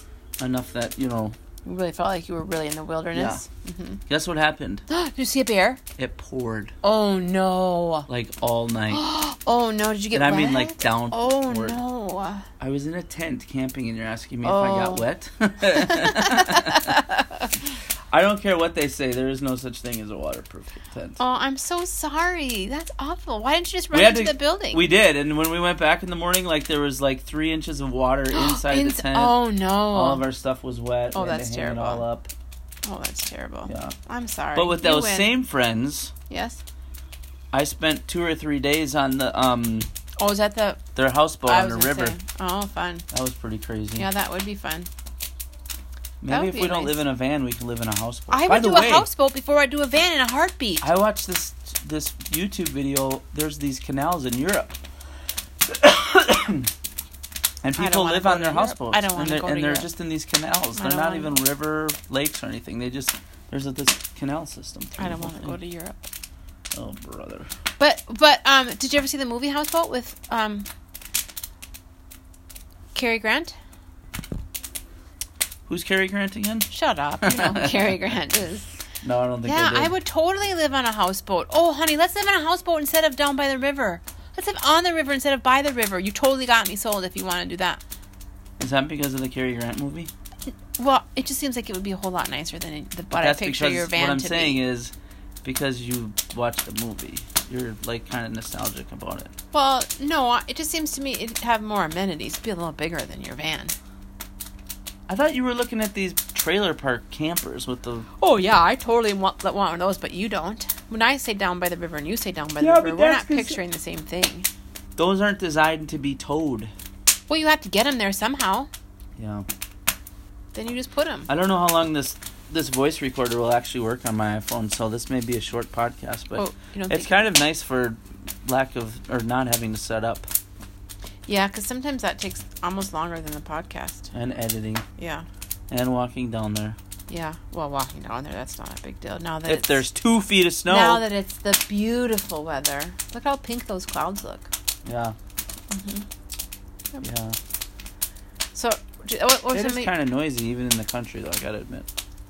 enough that you know. You really felt like you were really in the wilderness. Guess what happened? Did you see a bear? It poured Oh no! like all night, Oh no! Did you get? and I mean wet? like downward. Oh no! I was in a tent camping, and you're asking me if I Oh. got wet. I don't care what they say. There is no such thing as a waterproof tent. oh, I'm so sorry. That's awful. Why didn't you just run We had into to- the building? We did, and when we went back in the morning, like there was like three inches of water inside Ins- the tent. Oh no! All of our stuff was wet. Oh, We had that's to hang terrible. It all up. oh, that's terrible. Yeah. I'm sorry. But with You those win. same friends, Yes. I spent two or three days on the um Oh, is that the? their houseboat I on was the gonna river. say. Oh, fun. That was pretty crazy. Yeah, that would be fun. that Maybe would if be we don't nice. live in a van, we can live in a houseboat. I By would the do a way, houseboat before I do a van in a heartbeat. I watched this this YouTube video. There's these canals in Europe. And don't people wanna live go on to their Europe. houseboats. I don't wanna and they're, go and to they're Europe. just in these canals. I They're don't not wanna- even river lakes or anything. They just there's a, this canal system. through I the don't whole want to go to thing. Europe. Oh brother. But but um, did you ever see the movie Houseboat with um, Cary Grant? Who's Cary Grant again? Shut up, you know who Cary Grant is. No, I don't think Yeah, I did. I would totally live on a houseboat. Oh, honey, let's live on a houseboat instead of down by the river. Let's live on the river instead of by the river. You totally got me sold if you want to do that. Is that because of the Cary Grant movie? Well, it just seems like it would be a whole lot nicer than the, what I That's picture because your van what I'm to saying be. is because you watched the movie, you're like kind of nostalgic about it. Well, no, I- it just seems to me it'd have more amenities, be a little bigger than your van. I thought you were looking at these trailer park campers with the Oh yeah, I totally want, want one of those, but you don't. When I say down by the river and you say down by the Yeah, river, but we're that's not 'cause- picturing the same thing. those aren't designed to be towed. Well, you have to get them there somehow. Yeah, Then you just put them. I don't know how long this this voice recorder will actually work on my iPhone, so this may be a short podcast, but Oh, you don't it's think- kind of nice for lack of or not having to set up Yeah, because sometimes that takes almost longer than the podcast. and editing Yeah, and walking down there. yeah. Well, walking down there, that's not a big deal. Now that If it's, there's two feet of snow, now that it's the beautiful weather, look how pink those clouds look. yeah, Mm-hmm. Yep. yeah. So, j- what, what was It is somebody- kind of noisy, even in the country, though. I gotta admit.